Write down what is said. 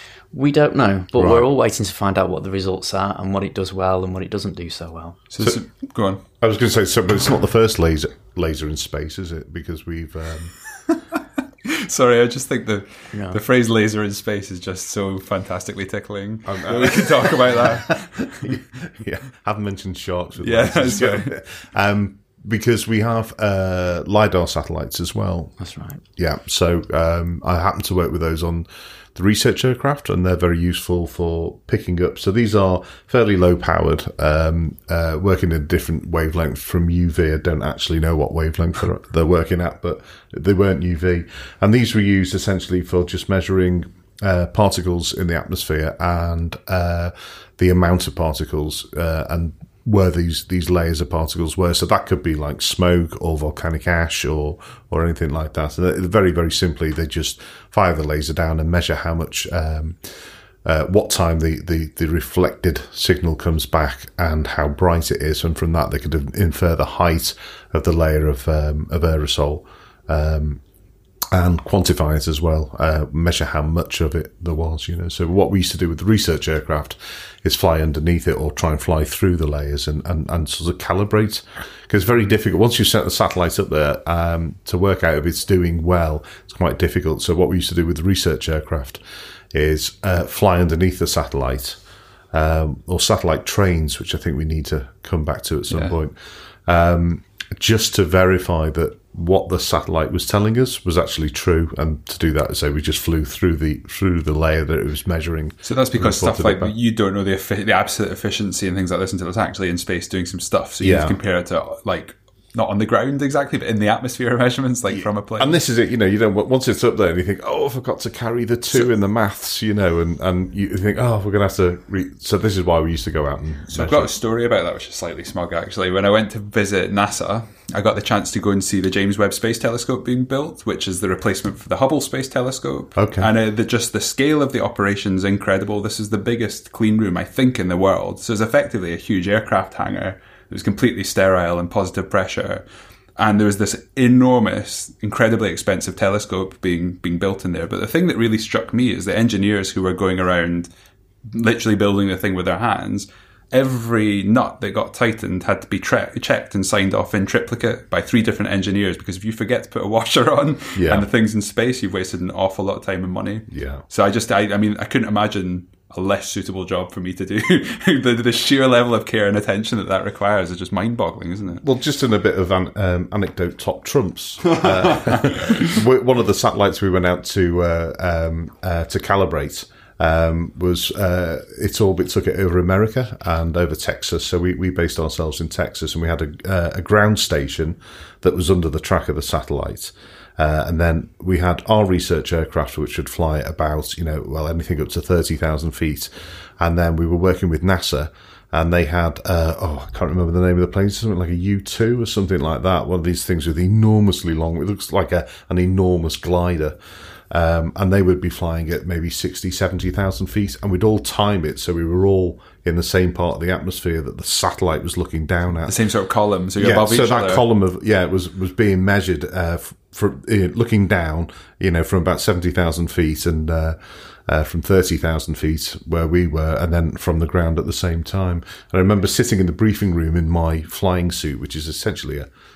We don't know, but Right. we're all waiting to find out what the results are and what it does well and what it doesn't do so well. So, this- go on. I was going to say, so, but it's not the first laser laser in space, is it? Because we've um, Sorry, I just think the Yeah. the phrase "laser in space" is just so fantastically tickling. we can talk about that. yeah, haven't mentioned sharks. With Yeah, lasers. that's right. um, because we have uh, lidar satellites as well. That's right. Yeah, so um, I happen to work with those on the research aircraft, and they're very useful for picking up. So these are fairly low powered, um, uh, working in different wavelengths from UV. I don't actually know what wavelength they're, they're working at, but they weren't UV. And these were used essentially for just measuring uh, particles in the atmosphere and uh, the amount of particles uh, and where these these layers of particles were. So that could be like smoke or volcanic ash or or anything like that. And very very simply, they just fire the laser down and measure how much. Um, uh, what time the, the, the reflected signal comes back and how bright it is, and from that they could infer the height of the layer of um, of aerosol. Um, and quantify it as well, uh, measure how much of it there was, you know. So what we used to do with the research aircraft is fly underneath it or try and fly through the layers and, and, and sort of calibrate. Because it's very difficult. Once you set the satellite up there, um, to work out if it's doing well, it's quite difficult. So what we used to do with the research aircraft is uh, fly underneath the satellite, um, or satellite trains, which I think we need to come back to at some yeah. point, um, just to verify that what the satellite was telling us was actually true, and to do that, so we just flew through the through the layer that it was measuring. So that's because stuff like you don't know the the absolute efficiency and things like this until it's actually in space doing some stuff. So you yeah. compare it to like not on the ground exactly, but in the atmosphere measurements, like from a plane. And this is it, you know, you don't once it's up there, and you think, oh, I forgot to carry the two so, in the maths, you know, and and you think, oh, we're going to have to. Re-. So this is why we used to go out and. So I've got a story about that, which is slightly smug actually. When I went to visit NASA, I got the chance to go and see the James Webb Space Telescope being built, which is the replacement for the Hubble Space Telescope. Okay. And uh, the, just the scale of the operation is incredible. This is the biggest clean room, I think, in the world. So it's effectively a huge aircraft hangar. It was completely sterile and positive pressure and there was this enormous, incredibly expensive telescope being being built in there. But the thing that really struck me is the engineers who were going around, literally building the thing with their hands. Every nut that got tightened had to be tre- checked and signed off in triplicate by three different engineers. Because if you forget to put a washer on yeah. and the thing's in space, you've wasted an awful lot of time and money. Yeah. So I just, I, I mean, I couldn't imagine a less suitable job for me to do. the, the, sheer level of care and attention that that requires is just mind boggling, isn't it? Well, just in a bit of an um, anecdote, top trumps. Uh, one of the satellites we went out to uh, um, uh, to calibrate. Um, was its orbit took it over America and over Texas. So we, we based ourselves in Texas, and we had a, uh, a ground station that was under the track of the satellite. Uh, and then we had our research aircraft, which would fly about, you know, well, anything up to 30,000 feet. And then we were working with NASA and they had, uh, oh, I can't remember the name of the plane, something like a U2 or something like that. One of these things with enormously long, it looks like a, an enormous glider. Um, and they would be flying at maybe 60, 70,000 feet, and we'd all time it so we were all in the same part of the atmosphere that the satellite was looking down at. The same sort of column, so you're yeah, above so that other. column of yeah, it was was being measured uh, from uh, looking down, you know, from about seventy thousand feet and. Uh, uh, from 30,000 feet where we were and then from the ground at the same time. And I remember sitting in the briefing room in my flying suit, which is essentially a